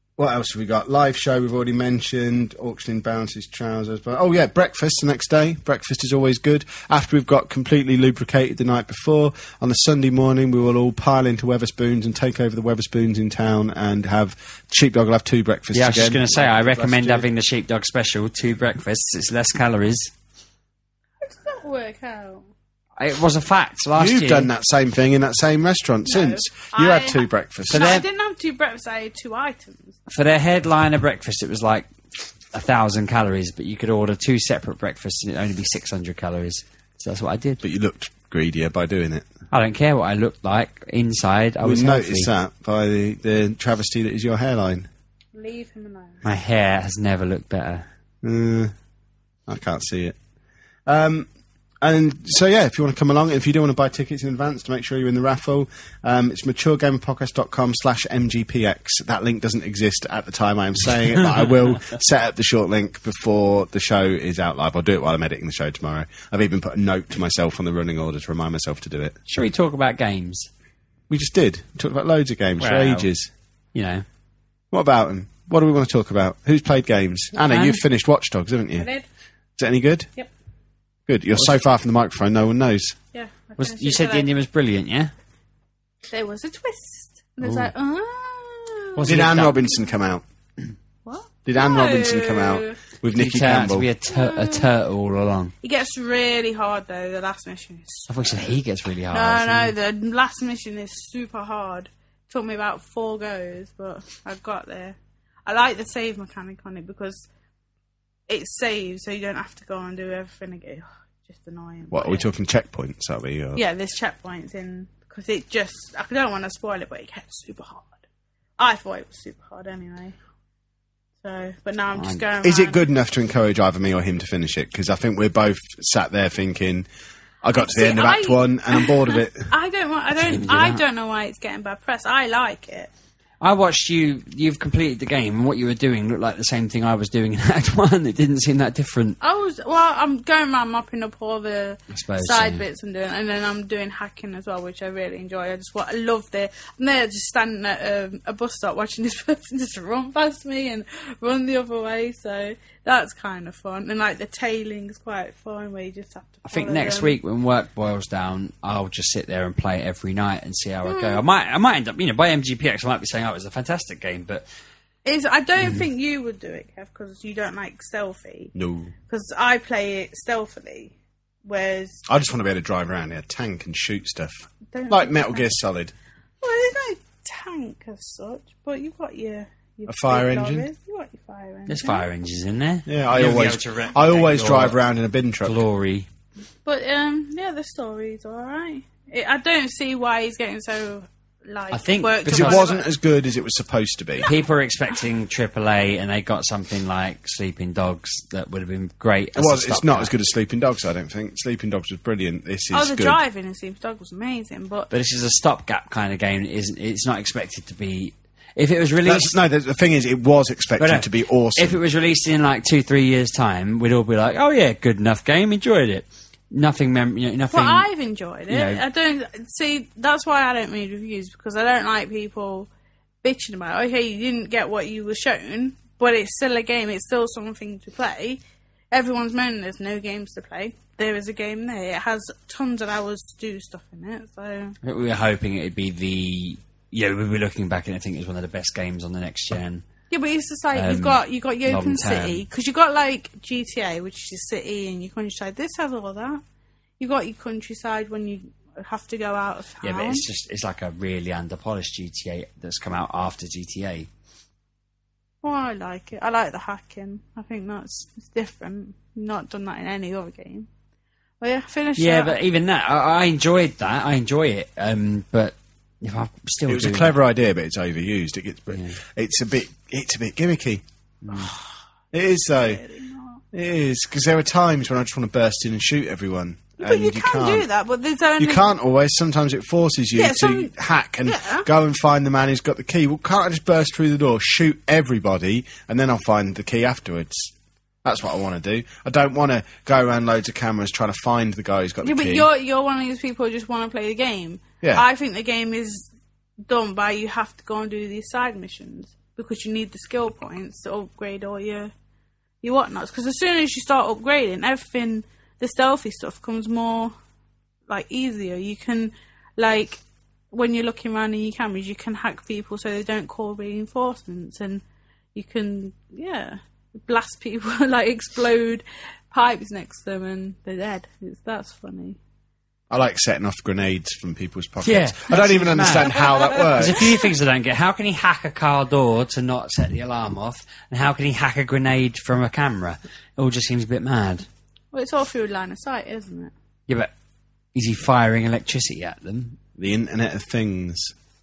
what else have we got? Live show we've already mentioned. Auctioning bounces, trousers. But oh yeah, breakfast the next day. Breakfast is always good. After we've got completely lubricated the night before, on the Sunday morning we will all pile into Weatherspoons and take over the Weatherspoons in town and have sheepdog will have two breakfasts. Yeah, I was just again. going to say, I Last recommend year. having the sheepdog special, two breakfasts. It's less calories. Does that work out? It was a fact last You've year. done that same thing in that same restaurant since. You I had two ha- breakfasts. no, I they're- didn't have two breakfasts. I had two items. for their headliner breakfast, it was like a thousand calories, but you could order two separate breakfasts and it'd only be six hundred calories. So that's what I did. but you looked greedier by doing it. I don't care what I looked like inside. I We was healthy. noticed that by the, the travesty that is your hairline. Leave him alone. My hair has never looked better. Uh, I can't see it. Um, and so, yeah, if you want to come along, if you do want to buy tickets in advance to make sure you're in the raffle, um, it's maturegamepodcast.com slash mgpx. That link doesn't exist at the time I am saying it, but I will set up the short link before the show is out live. I'll do it while I'm editing the show tomorrow. I've even put a note to myself on the running order to remind myself to do it. Shall we talk about games? We just did. We talked about loads of games for Wow. ages. You know, What about them? What do we want to talk about? Who's played games? Anna, Anna. you've finished Watch Dogs, haven't you? I Is did. it any good? Yep. Good. You're so far from the microphone, no one knows. Yeah. I was, finished you it said the today. ending was brilliant, yeah? There was a twist. And I was like, oh. Was Did it Anne that- Robinson come out? What? Did Anne No. Robinson come out with You Nicky turned out to Campbell? be a, tur- a turtle all along. It gets really hard though. The last mission is. I thought you said he gets really hard. Ah, No, no. The last mission is super hard. Took me about four goes, but I got there. I like the save mechanic on it because it saves, so you don't have to go and do everything again. Just annoying. What but are we yeah. talking checkpoints? Are we? Or? Yeah, there's checkpoints in because it just. I don't want to spoil it, but it gets super hard. I thought it was super hard anyway. So, but now I'm just going. Is it around. good enough to encourage either me or him to finish it? Because I think we're both sat there thinking, I got to the See, end of Act I- One and I'm bored of it. I don't want. I even don't. do I that. don't know why it's getting bad press. I like it. I watched you. You've completed the game, and what you were doing looked like the same thing I was doing in Act One. It didn't seem that different. I was well. I'm going around mopping up all the suppose, side yeah. bits and doing, and then I'm doing hacking as well, which I really enjoy. I just what I love the. I'm there just standing at um, a bus stop watching this person just run past me and run the other way. So that's kind of fun, and like the tailing's quite fun where you just have to. I think next week when work boils down, I'll just sit there and play it every night and see how I go. I might, I might end up, you know, by MGPX, I might be saying, "Oh, it was a fantastic game," but is I don't Mm-hmm. think you would do it, Kev, because you don't like stealthy. No. Because I play it stealthily, whereas I just want to be able to drive around in a tank and shoot stuff. Don't- Like Metal Gear Solid. Well, there's no tank as such, but you've got your, your A fire big engine? lorries, You've got your fire engine. there's fire engines in there. Yeah, I You'll be able always to replicate I always your drive around in a bin truck. Glory. But um, yeah, the story's all right. It, I don't see why he's getting so like I think worked because It up wasn't about- as good as it was supposed to be. People are expecting AAA, and they got something like Sleeping Dogs that would have been great. As Well, a it's not stopgap. as good as Sleeping Dogs, I don't think. Sleeping Dogs was brilliant. This is Oh, the good. driving in Sleeping Dog was amazing, but, but this is a stopgap kind of game. It isn't it's not expected to be? If it was released, That's, no, the, the thing is, it was expected But, uh, to be awesome. If it was released in like two, three years' time, we'd all be like, "Oh yeah, good enough game, enjoyed it." Nothing, mem- you know, nothing. but I've enjoyed it. Yeah. I don't see. That's why I don't read reviews because I don't like people bitching about. Okay, you didn't get what you were shown, but it's still a game. It's still something to play. Everyone's moaning there's no games to play. There is a game there. It has tons of hours to do stuff in it. So I think we were hoping it'd be the. Yeah, we'd be looking back and I think it was one of the best games on the next gen. Yeah, but it's just like Um, you've got you got your long open city term. because you got like GTA, which is city and your countryside. This has all that. You got your countryside when you have to go out of town. Yeah, but it's just it's like a really underpolished GTA that's come out after GTA. Oh, I like it. I like the hacking. I think that's it's different. Not done that in any other game. Well, yeah, finish. Yeah, that. but even that, I, I enjoyed that. I enjoy it, um, but if I still It was a do- clever idea, but it's overused. It gets, Mm. it's a bit, it's a bit gimmicky. it is though. It is because there are times when I just want to burst in and shoot everyone, But and you, can not do that. But there's only um, You can't always. Sometimes it forces you Yeah, to some- hack and yeah. go and find the man who's got the key. Well, can't I just burst through the door, shoot everybody, and then I'll find the key afterwards? That's what I want to do. I don't want to go around loads of cameras trying to find the guy who's got Yeah, the but key. you're you're one of these people who just want to play the game. Yeah. I think the game is done by you have to go and do these side missions because you need the skill points to upgrade all your your whatnots. Because as soon as you start upgrading, everything the stealthy stuff comes more like easier. You can like when you're looking around in your cameras, you can hack people so they don't call reinforcements, and you can yeah blast people like explode pipes next to them and they're dead. It's, that's funny. I like setting off grenades from people's pockets. Yeah. I don't even understand how that works. There's a few things I don't get. How can he hack a car door to not set the alarm off? And how can he hack a grenade from a camera? It all just seems a bit mad. Well, it's all through line of sight, isn't it? Yeah, but is he firing electricity at them? The Internet of Things.